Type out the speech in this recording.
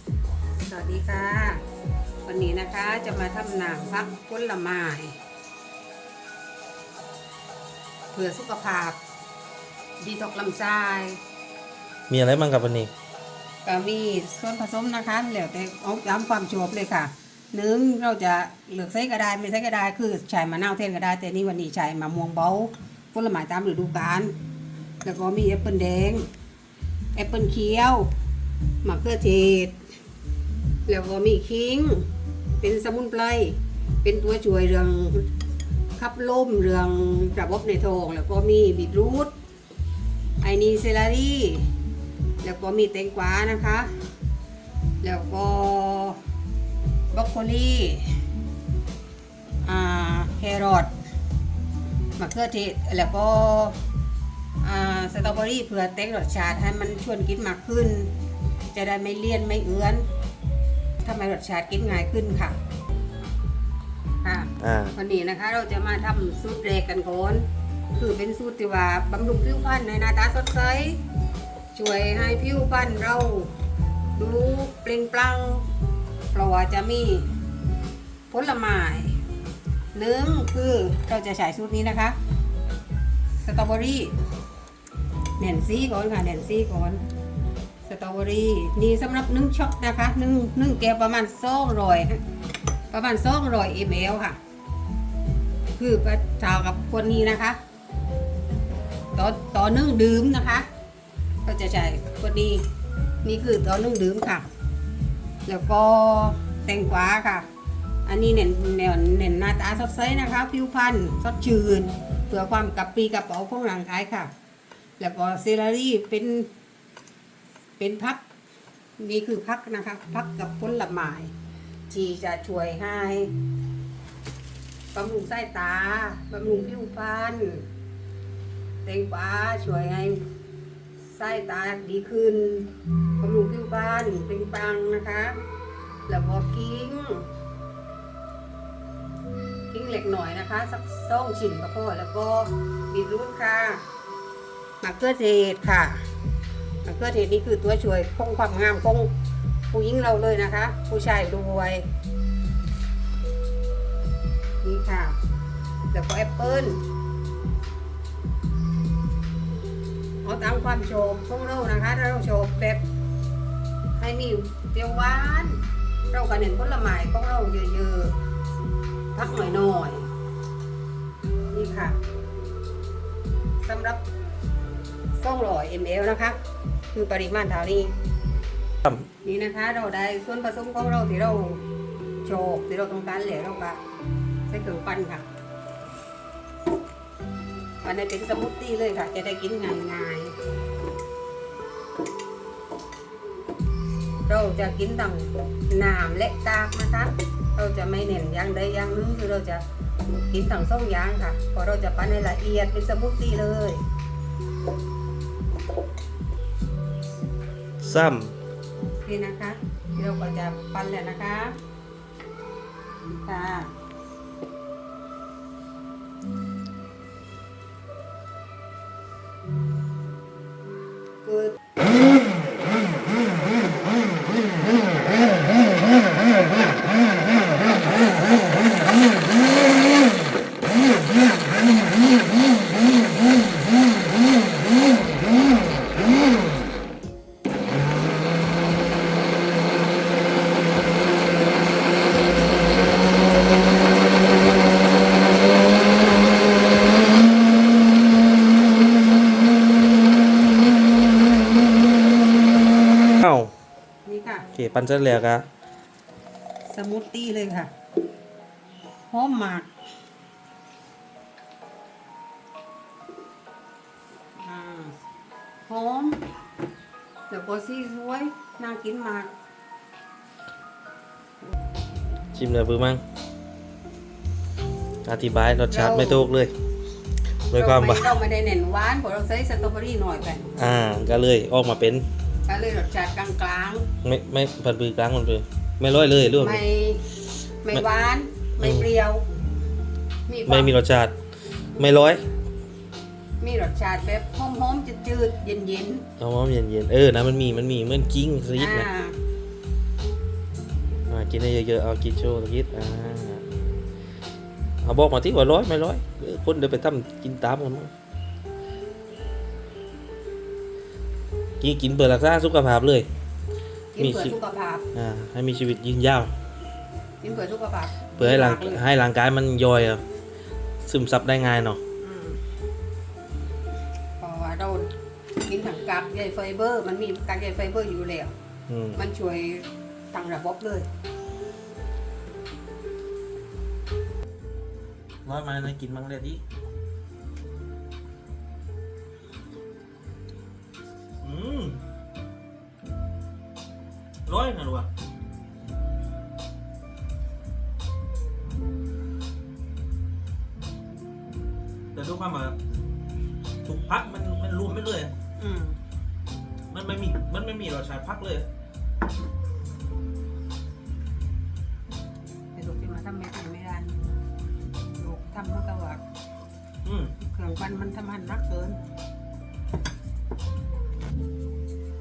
สวัสดีค่ะ วันนี้นะคะจะมาทำหนังพักผลไม้เพื่อสุขภาพ ดีตอกลำไส้มีอะไรบ้างครับวันนี้ ก็มีส่วนผสมนะคะแล้วแต่เอาตามความชอบเลยค่ะหนึ่งเราจะเลือกใส่ก็ได้ไม่ใส่ก็ได้คือใช้มะนาวเทนก็ได้ แต่นี่วันนี้ใช้มะม่วงเบาผลไม้ตามฤดูกาลแล้วก็มีแอปเปิลแดงแอปเปิลเขียว มะเขือเทศ แล้วก็มีคิง เป็นสมุนไพร เป็นตัวช่วยเรื่องขับลมเรื่องระบบในท้อง แล้วก็มีบีทรูทไอนีเซลารี่ แล้วก็มีแตงกวานะคะ แล้วก็บรอกโคลีอ่าแครอทมะเขือเทศ แล้วก็อ่าสตรอเบอรี่เพื่อแต่งรสชาติให้มันชวนกินมากขึ้น จะได้ไม่เลี่ยนไม่เอื้อนทำให้รสชาติกินง่ายขึ้นค่ะ ค่ะอ่า วันนี้นะคะ เราจะมาทำสูตรแรกกันก่อนคือเป็นสูตรที่ว่าบำรุงผิวพรรณในหน้าตาสดใสช่วยให้ผิวพรรณเราดูเปล่งปลั่งเพราะว่าจะมีผลไม้หนึ่งคือเราจะใช้สูตรนี้นะคะสตรอเบอรี่แหน่นซี่ก่อนค่ะแหน่นซี่ก่อนส ตรอเบอรี่นี่สำหรับนึ่งช็อตนะคะนึ่งนึ่งแก้วประมาณสองร้อยประมาณสองร้อยเอมลค่ะ คือประชากับคนนี้นะคะต่อต่อนึ่งดื่มนะคะ ก็จะใช้คนนี้นี่คือต่อนึ่งดื่มค่ะ แล้วก็แตงกวาค่ะ อันนี้เน้นแนวเน้นหน้าตาสดใสนะคะ ผิวพรรณสดชื่นเพื่อความกระปรี้กระเป๋าของร่างกายค่ะ แล้วก็เซลารี่เป็น เป็นพักนี่คือพักนะคะพักกับผลไม้ที่จะช่วยให้บำรุงสายตาบำรุงผิวพรรณแตงกวาช่วยให้สายตาดีขึ้นบำรุงผิวพรรณเป็นปังนะคะแล้วก็กิ้งกิ้งเหล็กหน่อยนะคะ สักสองชิ้นก็พอแล้วก็บีทรูทค่ะมะเขือเทศค่ะ เขือเทศนี่คือตัวช่วยคงความงามคงผู้หญิงเราเลยนะคะ ผู้ชายด้วยนี่ค่ะแล้วก็แอปเปิ้ลเอาตามความโชบของเรานะคะถ้าเราโชบแบบให้มีเปรี้ยวหวาน เราก็เน้นผลไม้ของเราเยอะๆพักหน่อยๆนี่ค่ะสำหรับ 200 ml นะคะ คือปริมาณเท่านี้ครับนี่นะคะเราได้ส่วนผสมของเราที่เราโชกที่เราต้องการแล้วเราก็ใส่เครื่องปั้นค่ะอันนี้เป็นสมูทตี้เลยค่ะ จะได้กินง่ายๆ เราจะกินตั้งน้ำและกากนะคะ เราจะไม่เน้นอย่างใดอย่างหนึงคือเราจะกินทั้งสองอย่างค่ะเพราะเราจะปั้นให้ละเอียดเป็นสมูทตี้เลย ซ้นี่นะคะเราก็จะปั้นแล้วนะคะค่ะ ปันเสร็จแล้วกะสมูทตี้เลยค่ะหอมหมากอ่าหอมแล้วก็สีสวยน่ากินมาก ชิมเลยปื้มั้งอธิบายรสชาติไม่ถูกเลยด้วยความว่าเรไเราไม่ได้เน้นหวานเพราะเราใส่สตรอเบอรี่หน่อยไปอ่าก็เลยออกมาเป็น ก็เลยรสชาติกลางไม่ไม่พันปือกลางมันปือไม่ร้อยเลยหรือๆว่าไม่ไม่ไม่หวาน ไม่อืมเปรี้ยวมีควาไม่มีรสชาติ ไม่ร้อย มีรสชาติแบบหอมๆจืดๆเย็นเอาว่าเย็นเย็นๆเออนะมันมีมันมีเหมือนกิ้งสๆยิดนะอ่าอ่ากินได้เยอะๆเอากินโชว์สยิดอ่าเอาบอกมาที่ว่าร้อยไม่ร้อยเออคนเดินไปทำกินตามกันมั้ง กินกินเปิดรักษาสุขภาพเลย กินมีเพื่อสิสุขภาพ อ่าให้มีชีวิตยืนยาว กินเพื่อสุขภาพเพื่อให้ร่างดีมกเลยให้ร่างกายมันย่อยอะซึมซับได้ง่ายเนาะอืมเพราะว่าเรากินถังกากใยไฟเบอร์ มันมีกากใยไฟเบอร์อยู่แล้ว อืมมันช่วยทั้งระบบเลย ร้อยมานะกินมั้งเลยดิ อยนะลูกอะแต่ทุกความอะทุกพักมันมันรวมไม่เลย อืมมันไม่มีมันไม่มีรสชาติพักเลยแต่ลูกที่มาทำเม็ดไม่ได้ลูกทำเมื่อกับว่าอืมเครื่องปั้นมันทำหันนักเกิน